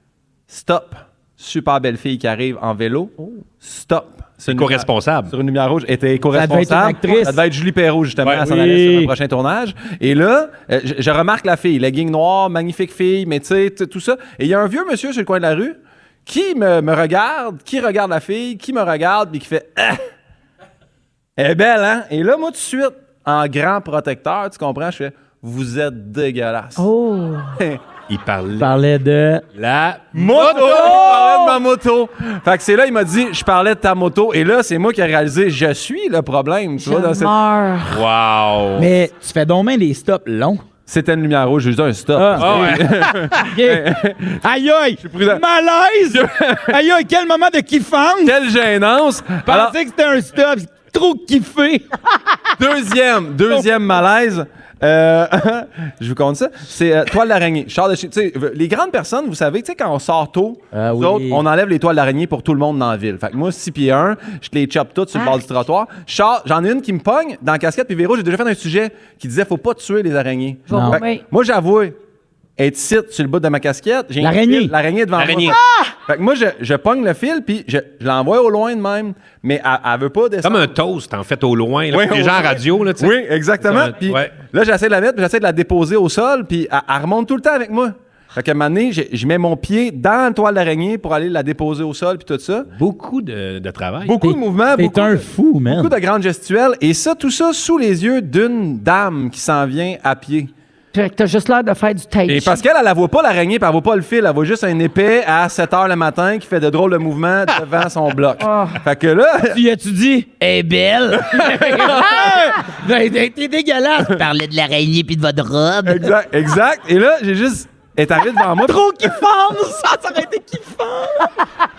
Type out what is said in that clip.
Stop. Super belle fille qui arrive en vélo. Stop. C'est une Éco-responsable. Sur une lumière rouge. Elle était éco-responsable. Ça devait être une actrice. Ça devait être Julie Perrault, justement. Ouais. Elle s'en Oui. allait sur un prochain tournage. Et là, euh, je, je remarque la fille. Legging noir, magnifique fille, mais tu sais, t- tout ça. Et il y a un vieux monsieur sur le coin de la rue qui me, me regarde, qui regarde la fille, qui me regarde, puis qui fait Ah! Elle est belle, hein? Et là, moi, tout de suite, en grand protecteur, tu comprends, je fais Vous êtes dégueulasse. Oh! Il parlait. parlait de. La Moto! Il parlait Oh, de Oh! ma moto. Fait que c'est là, il m'a dit, je parlais de ta moto. Et là, c'est moi qui ai réalisé, je suis le problème. Tu vois, dans cette- Meurs. Wow! Mais tu fais donc bien des stops longs. C'était une lumière rouge, j'ai dit un stop. Ah. Ah ouais. Aïe aïe! prudent. Malaise! aïe aïe, quel moment de kiffance! Je Quelle gênance! pensais Alors, que c'était un stop. J'ai Trop kiffé! deuxième, deuxième malaise. Euh, je vous compte ça. C'est euh, toile d'araignée. Je sors de chez- tu sais, Les grandes personnes, vous savez, tu sais, quand on sort tôt, Ah nous oui. autres, on enlève les toiles d'araignée pour tout le monde dans la ville. Fait que moi, 6 pieds 1, je les chope toutes sur le bord du trottoir. Je sors- J'en ai une qui me pogne dans la casquette. Puis Véro, j'ai déjà fait un sujet qui disait faut pas tuer les araignées. vais Fait que vomir. moi, j'avoue, être ici sur le bout de ma casquette, j'ai une L'araignée. file- l'araignée devant L'araignée. moi. Fait que moi, je, je pogne le fil, puis je, je l'envoie au loin de même, mais elle, elle veut pas descendre. Comme un toast, en fait, au loin. Là, Oui, pour les oui. gens à radio, là, tu sais. Oui, exactement. Ça, Puis ouais. là, j'essaie de la mettre, puis j'essaie de la déposer au sol, puis elle, elle remonte tout le temps avec moi. Fait qu'à un moment donné, j'ai- je mets mon pied dans la toile d'araignée pour aller la déposer au sol, puis tout ça. Beaucoup de, de travail. Beaucoup de mouvements, T'es beaucoup, un de- fou, man. beaucoup de grandes gestuelles, et ça, tout ça sous les yeux d'une dame qui s'en vient à pied. Fait que T'as juste l'air de faire du tai Et chi. parce qu'elle, elle la voit pas l'araignée, puis elle voit pas le fil, elle voit juste un épais à 7 h le matin qui fait de drôles de mouvements devant son bloc. Ah. Fait que là, Tu as-tu dit? Eh belle! Ben, ben, T'es dégueulasse! Parler de l'araignée puis de votre robe. exact, exact. Et là, j'ai juste, elle est arrivée devant moi. puis Trop kiffant! Ça, ça aurait été kiffant!